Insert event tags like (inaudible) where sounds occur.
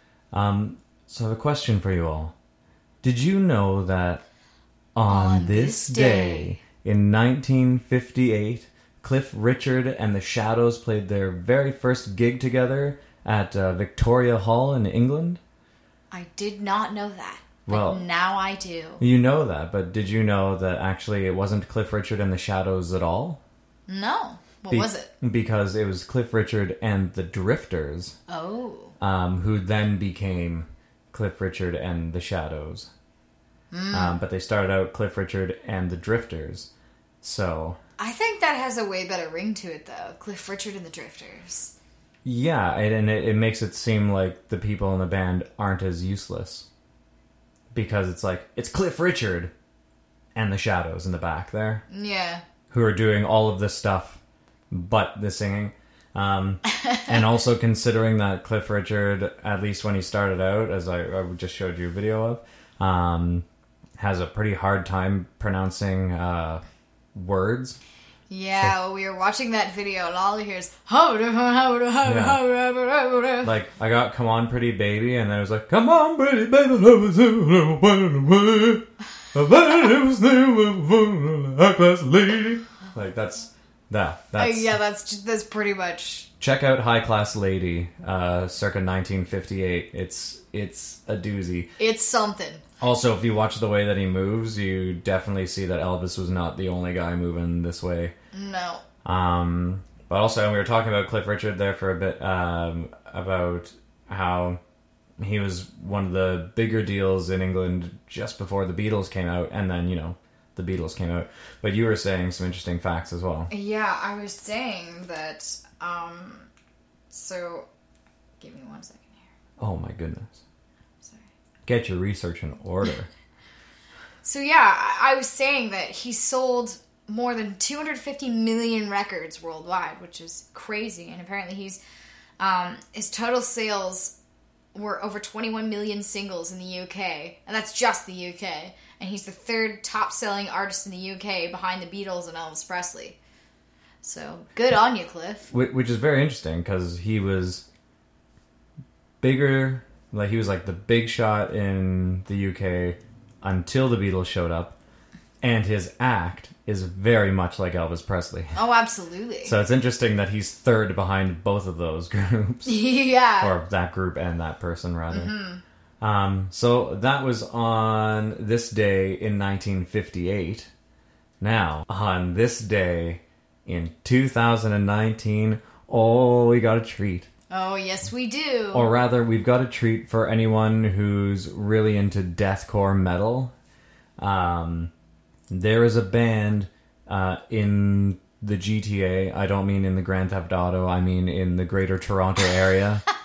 Um, so I have a question for you all. Did you know that on, On this, this day, day- in 1958, Cliff Richard and the Shadows played their very first gig together at uh, Victoria Hall in England? I did not know that. Well- now I do. You know that, but did you know that actually it wasn't Cliff Richard and the Shadows at all? No. What Be- was it? Because it was Cliff Richard and the Drifters, Oh. um, who then became Cliff Richard and the Shadows. Hmm. Um, but they started out Cliff Richard and the Drifters. So, I think that has a way better ring to it, though. Cliff Richard and the Drifters. yeah, and and it, it makes it seem like the people in the band aren't as useless. Because it's like, it's Cliff Richard and the Shadows in the back there. Yeah. who are doing all of this stuff but the singing. Um, (laughs) and also considering that Cliff Richard, at least when he started out, as I, I just showed you a video of, um, has a pretty hard time pronouncing uh, words. Yeah, well, we were watching that video, and all you hear is how do how do how do how do how do how do Like, I got Come On Pretty Baby, and then it was like, Come on Pretty Baby, love is a went away. A baby was new, a class lady. Like, that's that. Uh, That's yeah, that's that's pretty much. check out High Class Lady, uh, circa 1958. It's it's a doozy. It's something. Also, if you watch the way that he moves, you definitely see that Elvis was not the only guy moving this way. No. Um, but also, we were talking about Cliff Richard there for a bit um, about how he was one of the bigger deals in England just before the Beatles came out, and then you know the Beatles came out. But you were saying some interesting facts as well. Yeah, I was saying that. Um. So, give me one second here. Oh my goodness! Get your research in order. (laughs) So yeah, I I was saying that he sold more than 250 million records worldwide, which is crazy. And apparently, he's um, his total sales were over 21 million singles in the UK, and that's just the UK. And he's the third top-selling artist in the UK behind the Beatles and Elvis Presley. So good on you, Cliff. Which is very interesting because he was bigger like he was like the big shot in the UK until the Beatles showed up and his act is very much like Elvis Presley. (laughs) Oh, absolutely. So it's interesting that he's third behind both of those (laughs) groups (laughs) yeah. or that group and that person rather. Um, so that was on this day in 1958. Now, on this day in 2019, oh, we got a treat. Oh, yes, we do. Or rather, we've got a treat for anyone who's really into deathcore metal. Um, there is a band uh, in the GTA. I don't mean in the Grand Theft Auto. I mean in the Greater Toronto area.